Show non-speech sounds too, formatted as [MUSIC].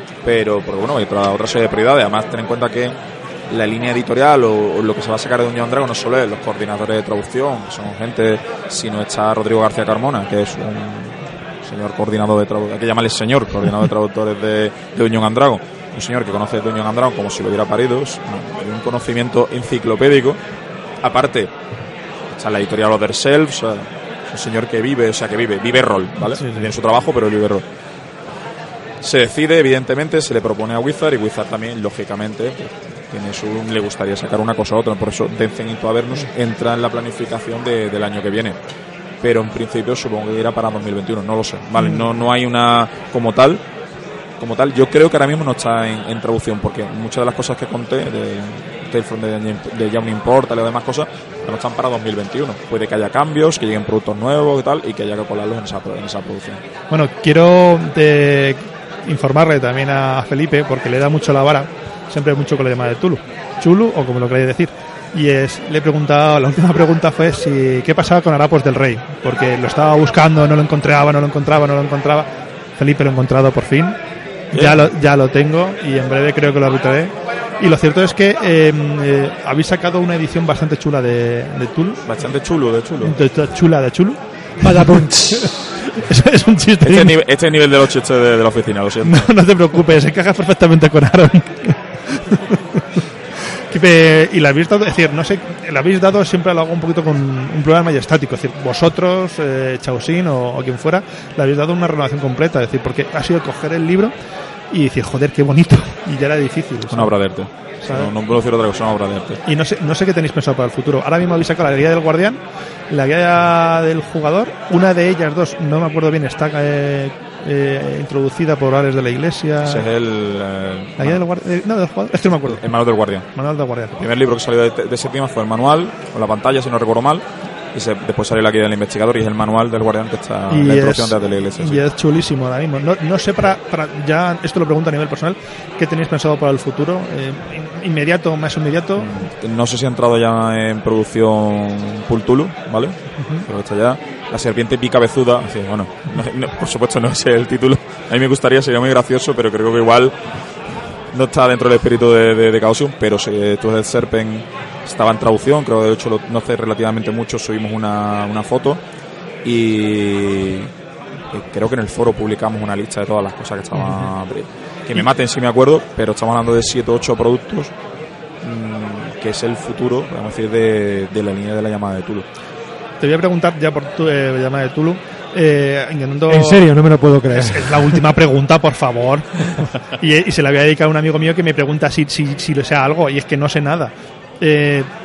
pero, pero bueno, hay otra, otra serie de prioridades. Además, ten en cuenta que la línea editorial o, o lo que se va a sacar de Dungeon Dragon no solo es los coordinadores de traducción, que son gente, sino está Rodrigo García Carmona, que es un señor coordinador de traductores, hay que llamarle señor coordinador de traductores de, de Dungeon and Dragon, un señor que conoce Dungeon and Dragon como si lo hubiera parido, un, un conocimiento enciclopédico. Aparte, está la editorial Other Self, o sea, es un señor que vive, o sea, que vive, vive rol, ¿vale? Sí, sí. Tiene su trabajo, pero vive rol. Se decide, evidentemente, se le propone a Wizard y Wizard también, lógicamente, pues, tiene su, le gustaría sacar una cosa u otra. Por eso Dancing into Avernus entra en la planificación de- del año que viene. pero en principio supongo que irá para 2021, no lo sé. Vale, no, no hay una como tal. Como tal, yo creo que ahora mismo no está en, en traducción, porque muchas de las cosas que conté de Tale de, de Young Import y demás cosas no están para 2021. Puede que haya cambios, que lleguen productos nuevos y tal, y que haya que colarlos en esa, en esa producción. Bueno, quiero de informarle también a Felipe, porque le da mucho la vara, siempre mucho con la llamada de Tulu. Chulu, o como lo queráis decir. Y es, le he preguntado, la última pregunta fue si qué pasaba con Harapos del Rey, porque lo estaba buscando, no lo encontraba, no lo encontraba, no lo encontraba. Felipe lo ha encontrado por fin. Ya lo, ya lo tengo y en breve creo que lo arbitraré. Y lo cierto es que eh, eh, habéis sacado una edición bastante chula de, de Tulu. Bastante chulo, de chulo. De, de chula de punch. [LAUGHS] es, es un chiste. Este, es nivel, este es nivel de los chistes de, de la oficina, lo siento. No, no te preocupes, encaja perfectamente con Aaron. [LAUGHS] Y le habéis dado, es decir, no sé, le habéis dado, siempre lo hago un poquito con un programa estático, es decir, vosotros, eh, Chausin o, o quien fuera, le habéis dado una renovación completa, es decir, porque ha sido coger el libro y decir, joder, qué bonito, [LAUGHS] y ya era difícil. Es una obra de arte. No puedo decir otra cosa, una obra de arte. Y no sé, no sé qué tenéis pensado para el futuro. Ahora mismo habéis sacado la guía del guardián, la guía del jugador. Una de ellas dos, no me acuerdo bien, está eh, eh, introducida por Ales de la Iglesia. Ese es el, eh, La guía del guardián. no, del jugador. Es que no me acuerdo. el manual del guardián. Manual del guardián. El primer libro que salió de, de séptima fue el manual, con la pantalla, si no recuerdo mal. Y se- después salió la guía del investigador y es el manual del guardián que está en la introducción de la iglesia. sí. y es chulísimo ahora mismo. No, no sé para, para ya esto lo pregunto a nivel personal, ¿qué tenéis pensado para el futuro? Eh, in- inmediato, más inmediato. No sé si ha entrado ya en producción Pultulu, ¿vale? Pero está ya. La serpiente picabezuda. Sí, bueno, no- no, por supuesto no es el título. A mí me gustaría, sería muy gracioso, pero creo que igual no está dentro del espíritu de, de, de Chaosium, pero si tú el Serpent estaba en traducción, creo que de hecho lo- no hace relativamente mucho subimos una, una foto y creo que en el foro publicamos una lista de todas las cosas que estaban que me maten si me acuerdo, pero estamos hablando de 7 o 8 productos mm, que es el futuro, podemos decir, de, de la línea de la llamada de Tulu. Te voy a preguntar ya por tu eh, llamada de Tulu. Eh, intentando En serio, no me lo puedo creer. Es, es la última pregunta, por favor. [LAUGHS] y, y se la voy a dedicar a un amigo mío que me pregunta si, si, si lo sé algo, y es que no sé nada. Eh,